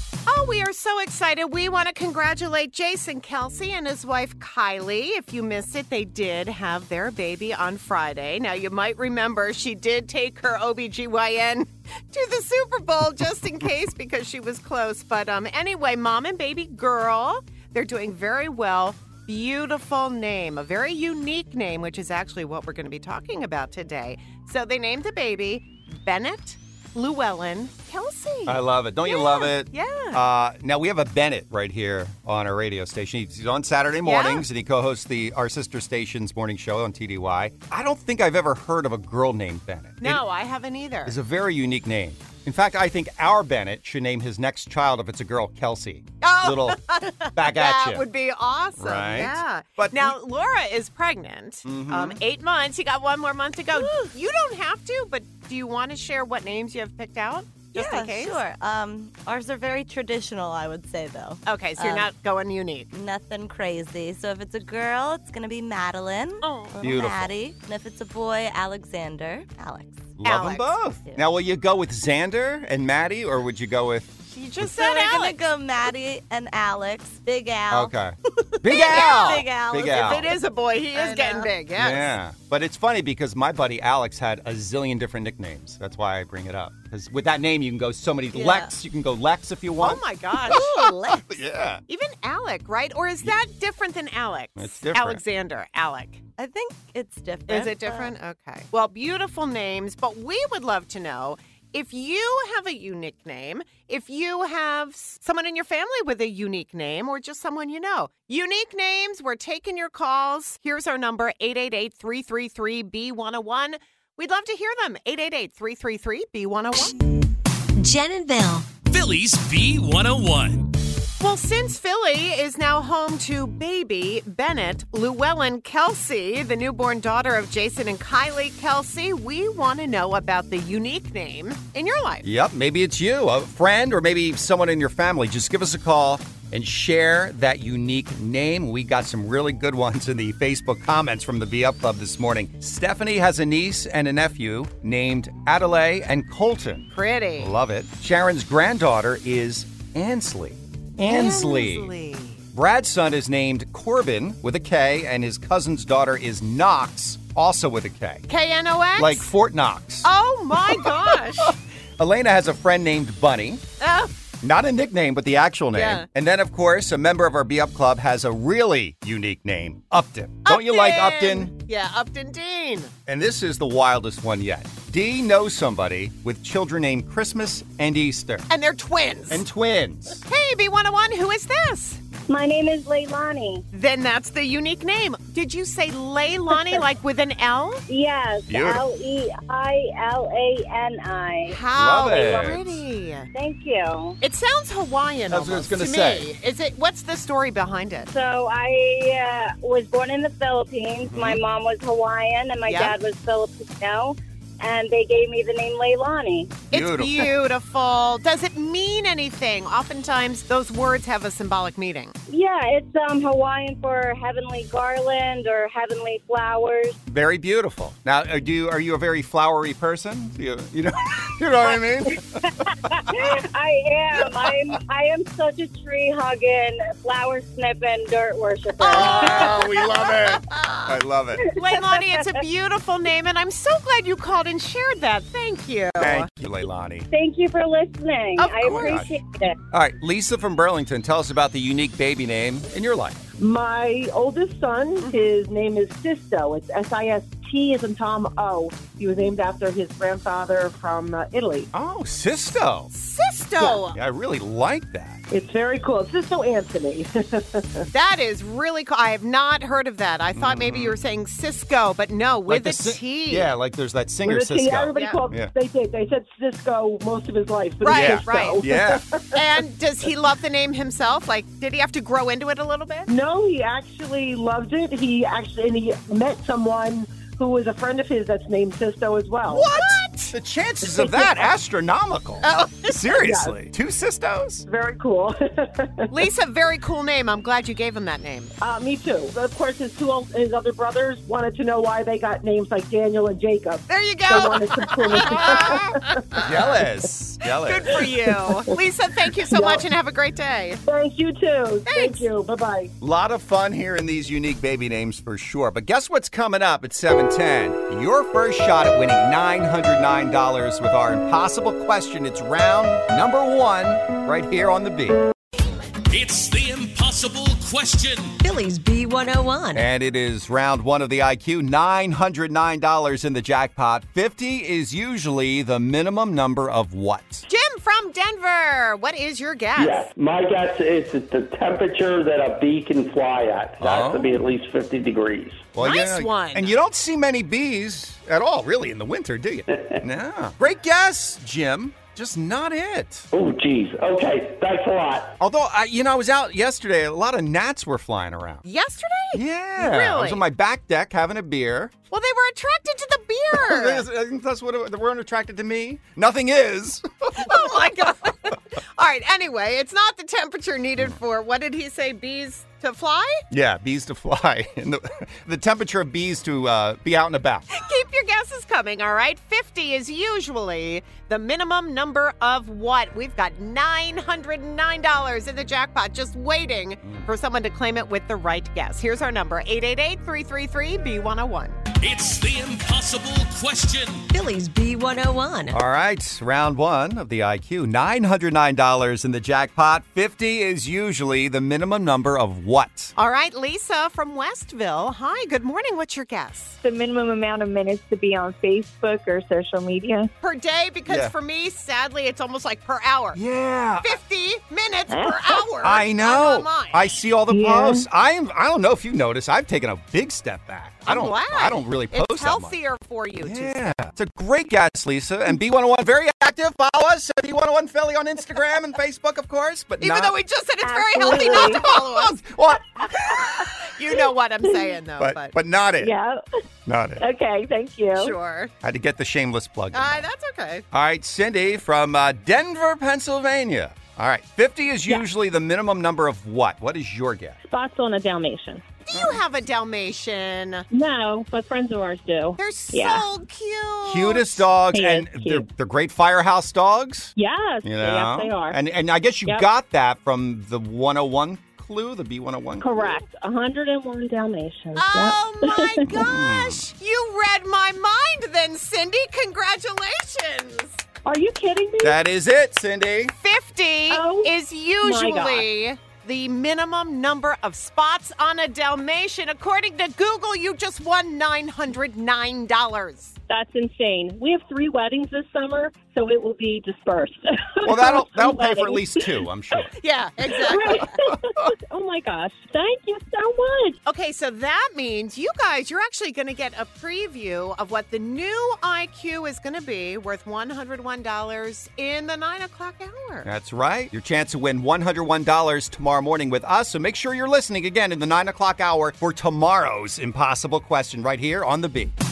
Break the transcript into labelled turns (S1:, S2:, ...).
S1: Oh, we are so excited. We want to congratulate Jason Kelsey and his wife Kylie. If you missed it, they did have their baby on Friday. Now, you might remember she did take her OBGYN to the Super Bowl just in case because she was close. But um, anyway, mom and baby girl, they're doing very well. Beautiful name, a very unique name, which is actually what we're going to be talking about today. So they named the baby Bennett Llewellyn Kelsey.
S2: I love it. Don't you
S1: Yeah,
S2: love it?
S1: yeah.
S2: Uh, now we have a Bennett right here on our radio station. He's he's on Saturday mornings and he co-hosts the our sister station's morning show on TDY. I don't think I've ever heard of a girl named Bennett.
S1: No, I haven't either.
S2: It is a very unique name. In fact, I think our Bennett should name his next child if it's a girl Kelsey.
S1: Oh.
S2: Little back
S1: that
S2: at you.
S1: would be awesome.
S2: Right?
S1: Yeah.
S2: But Mm-hmm.
S1: now Laura is pregnant. Um, eight months. You got one more month to go. You don't have to, but do you want to share what names you have picked out? Just
S3: yeah,
S1: in case?
S3: sure. Um, ours are very traditional, I would say, though.
S1: Okay, so you're
S3: Um,
S1: not going unique.
S3: Nothing crazy. So if it's a girl, it's gonna be Madeline,
S1: Oh.
S3: little
S2: Beautiful.
S3: Maddie, and if it's a boy, Alexander, Alex.
S2: Love them
S1: Alex.
S2: both.
S3: Yeah.
S2: Now, will you go with Xander and Maddie, or would you go with
S1: She just
S3: So
S1: said
S3: we're
S1: Alex.
S3: gonna go Maddie and Alex, Big Al.
S2: Okay, Big Al?
S3: Big Al.
S2: Big
S3: If
S2: Al.
S1: If it is a boy, he
S3: I
S1: is getting
S3: know.
S1: big. Yes.
S2: Yeah. But it's funny because my buddy Alex had a zillion different nicknames. That's why I bring it up. Because with that name, you can go so many
S3: Yeah.
S2: Lex. You can go Lex if you
S1: Oh
S2: want.
S1: my gosh.
S3: Ooh, Lex.
S2: Yeah.
S1: Even Alec, right? Or is that different than Alex?
S2: It's different.
S1: Alexander, Alec.
S3: I think it's different.
S1: Is
S3: but-
S1: it different? Okay. Well, beautiful names, but we would love to know if you have a unique name, if you have s- someone in your family with a unique name, or just someone you know. Unique names, we're taking your calls. Here's our number 888 333 B101. We'd love to hear them. 888 333 B101.
S4: Jen and Bill.
S5: Phillies B101.
S1: Well, since Philly is now home to baby Bennett Llewellyn Kelsey, the newborn daughter of Jason and Kylie Kelsey, we want to know about the unique name in your life.
S2: Yep. Maybe it's you, a friend, or maybe someone in your family. Just give us a call and share that unique name. We got some really good ones in the Facebook comments from the Be Up Club this morning. Stephanie has a niece and a nephew named Adelaide and Colton.
S1: Pretty.
S2: Love it. Sharon's granddaughter is Ansley. Ansley.
S1: Ansley.
S2: Brad's son is named Corbin with a K, and his cousin's daughter is Knox, also with a K.
S1: K-N-O-X?
S2: Like Fort Knox.
S1: Oh my gosh.
S2: Elena has a friend named Bunny.
S1: Oh,
S2: Not a nickname, but the actual name.
S1: Yeah.
S2: And then, of course, a member of our Be Up Club has a really unique name Upton. Don't you like Upton?
S1: Yeah, Upton Dean.
S2: And this is the wildest one yet. Dee knows somebody with children named Christmas and Easter
S1: And they're twins.
S2: and twins.
S1: hey, B101, who is this?
S6: My name is Leilani.
S1: Then that's the unique name. Did you say Leilani like with an L?
S6: Yes,
S2: Beautiful.
S6: L E I L A N I.
S1: How
S2: Love it.
S1: pretty.
S6: Thank you.
S1: It sounds Hawaiian.
S2: That's what I
S1: almost
S2: was gonna
S1: to
S2: say.
S1: Me. Is it? What's the story behind it?
S6: So I uh, was born in the Philippines. My mom was Hawaiian and my
S1: Yeah.
S6: dad was Filipino, and they gave me the name Leilani.
S2: Beautiful.
S1: It's beautiful. Does it mean anything? Oftentimes, those words have a symbolic meaning.
S6: Yeah, it's um, Hawaiian for heavenly garland or heavenly flowers.
S2: Very beautiful. Now, are you are you a very flowery person? Do you, you know, you know what I mean?
S6: I am. I'm. I am such a tree hugging, flower snipping, dirt worshiper.
S2: Oh, we love it. I love it.
S1: Leilani, it's a beautiful name, and I'm so glad you called and shared that. Thank you.
S2: Thank you, Leilani.
S6: Thank you for listening.
S1: Of
S6: I
S1: course.
S6: appreciate it.
S2: All right, Lisa from Burlington, tell us about the unique baby name in your life.
S7: My oldest son,
S1: Mm-hmm.
S7: his name is Sisto. It's S I S T as in Tom O. He was named after his grandfather from uh, Italy.
S2: Oh, Sisto.
S1: Sisto,
S2: Yeah, I really like that.
S7: It's very cool. Sisto Anthony.
S1: that is really cool. I have not heard of that. I thought maybe you were saying Cisco, but no, with
S2: Mm. Like the
S1: a T.
S2: si- Yeah, like there's that singer
S7: With a T.
S2: Sisto.
S7: Everybody
S1: Yeah.
S7: called.
S2: Yeah.
S7: They did. They said Cisco most of his life. But
S1: Right,
S7: it's Sisto.
S1: right.
S2: Yeah.
S1: And does he love the name himself? Like, did he have to grow into it a little bit?
S7: No, he actually loved it. He actually and he met someone who was a friend of his that's named Sisto as well.
S1: What? much.
S2: The chances of that astronomical.
S1: Oh.
S2: Seriously, two sistos?
S7: Very cool.
S1: Lisa, very cool name. I'm glad you gave him that name.
S7: uh, me too. Of course, his two old, his other brothers wanted to know why they got names like Daniel and Jacob.
S1: There you
S7: They
S1: go.
S7: wanted some cool-
S2: Jealous. Jealous.
S1: Good for you. Lisa, thank you so much and have a great day.
S7: Thank you too.
S1: Thanks.
S7: Thank you. Bye bye.
S2: lot of fun here in these unique baby names for sure. But guess what's coming up at 710? Your first shot at winning $909 with our impossible question. It's round number one right here on the beat.
S5: It's the impossible question.
S4: Phillies B101.
S2: And it is round one of the IQ, $909 in the jackpot. 50 is usually the minimum number of what?
S1: Jim from Denver, what is your guess?
S8: Yes, my guess is it's the temperature that a bee can fly at. It has to be at least 50 degrees.
S2: Well, you
S1: Nice
S2: know-
S1: one.
S2: And you don't see many bees at all, really, in the winter, do you? no. Great guess, Jim. Just not it.
S8: Oh, geez. Okay, thanks a lot.
S2: Although, I, you know, I was out yesterday, a lot of gnats were flying around.
S1: Yesterday?
S2: Yeah.
S1: Really?
S2: I was on my back deck having a beer.
S1: well, they were attracted to the beer.
S2: I think That's what it- they weren't attracted to me. Nothing is.
S1: oh my god! All right. Anyway, it's not the temperature needed for what did he say? Bees to fly.
S2: yeah, bees to fly. And the, the temperature of bees to uh, be out and about.
S1: Keep your guesses coming. All right. Fifty is usually the minimum number of what? We've got nine hundred nine dollars in the jackpot, just waiting for someone to claim it with the right guess. Here's our number: 888-333-B101.
S5: It's the impossible question.
S4: Phillies B101.
S2: All right, round one of the IQ. $909 in the jackpot. 50 is usually the minimum number of what?
S1: All right, Lisa from Westville. Hi. Good morning. What's your guess?
S9: the minimum amount of minutes to be on Facebook or social media.
S1: Per day, because
S2: Yeah.
S1: for me, sadly, it's almost like per hour.
S2: Yeah.
S1: 50 minutes per hour.
S2: I
S1: I'm
S2: know.
S1: online.
S2: I see all the
S9: Yeah.
S2: posts. I am I don't know if you notice, I've taken a big step back. I
S1: I'm
S2: don't
S1: glad.
S2: I don't really post
S1: It's healthier for you
S2: that much.
S1: to
S2: Yeah. It's a great guess, Lisa. And B101 very active. Follow us at B101 Philly on Instagram and Facebook, of course, but
S1: even
S2: not-
S1: though we just said it's very healthy not to follow us.
S2: what?
S1: You know what I'm saying, though. But,
S2: But but not it.
S9: Yeah.
S2: Not it.
S9: Okay. Thank you.
S10: Oh.
S1: sure.
S2: I had to get the shameless plug. in.
S1: Uh, that's okay.
S2: All right, Cindy from uh, Denver, Pennsylvania. All right, 50 is usually the minimum number of what? What is your guess?
S10: spots on a Dalmatian.
S1: Do you have a Dalmatian?
S10: No, but friends of ours do.
S1: They're so
S10: Yeah. Oh,
S1: cute.
S2: Cutest dogs,
S10: Yeah,
S2: and
S10: cute.
S2: they're, they're great firehouse dogs.
S10: Yes,
S2: You know?
S10: yes, they are.
S2: And, and I guess you
S10: Yep.
S2: got that from the 101 clue, the B101 clue.
S10: Correct. 101 Dalmatians.
S1: Oh my gosh! You read my mind then, Cindy. Congratulations!
S10: Yep. Are you kidding me?
S2: That is it, Cindy.
S1: 50
S10: Oh,
S1: is usually the minimum number of spots on a Dalmatian. According to Google, you just won $909.
S10: That's insane. We have three weddings this summer, so it will be dispersed.
S2: Well, that'll, that'll pay for at
S10: Weddings.
S2: least two, I'm sure.
S1: Yeah, exactly.
S10: oh my gosh. Thank you so much.
S1: okay, so that means you guys, you're actually going to get a preview of what the new IQ is going to be worth $101 in the 9 o'clock hour.
S2: That's right. Your chance to win $101 tomorrow morning with us. So make sure you're listening again in the 9 o'clock hour for tomorrow's impossible question right here on The Beat.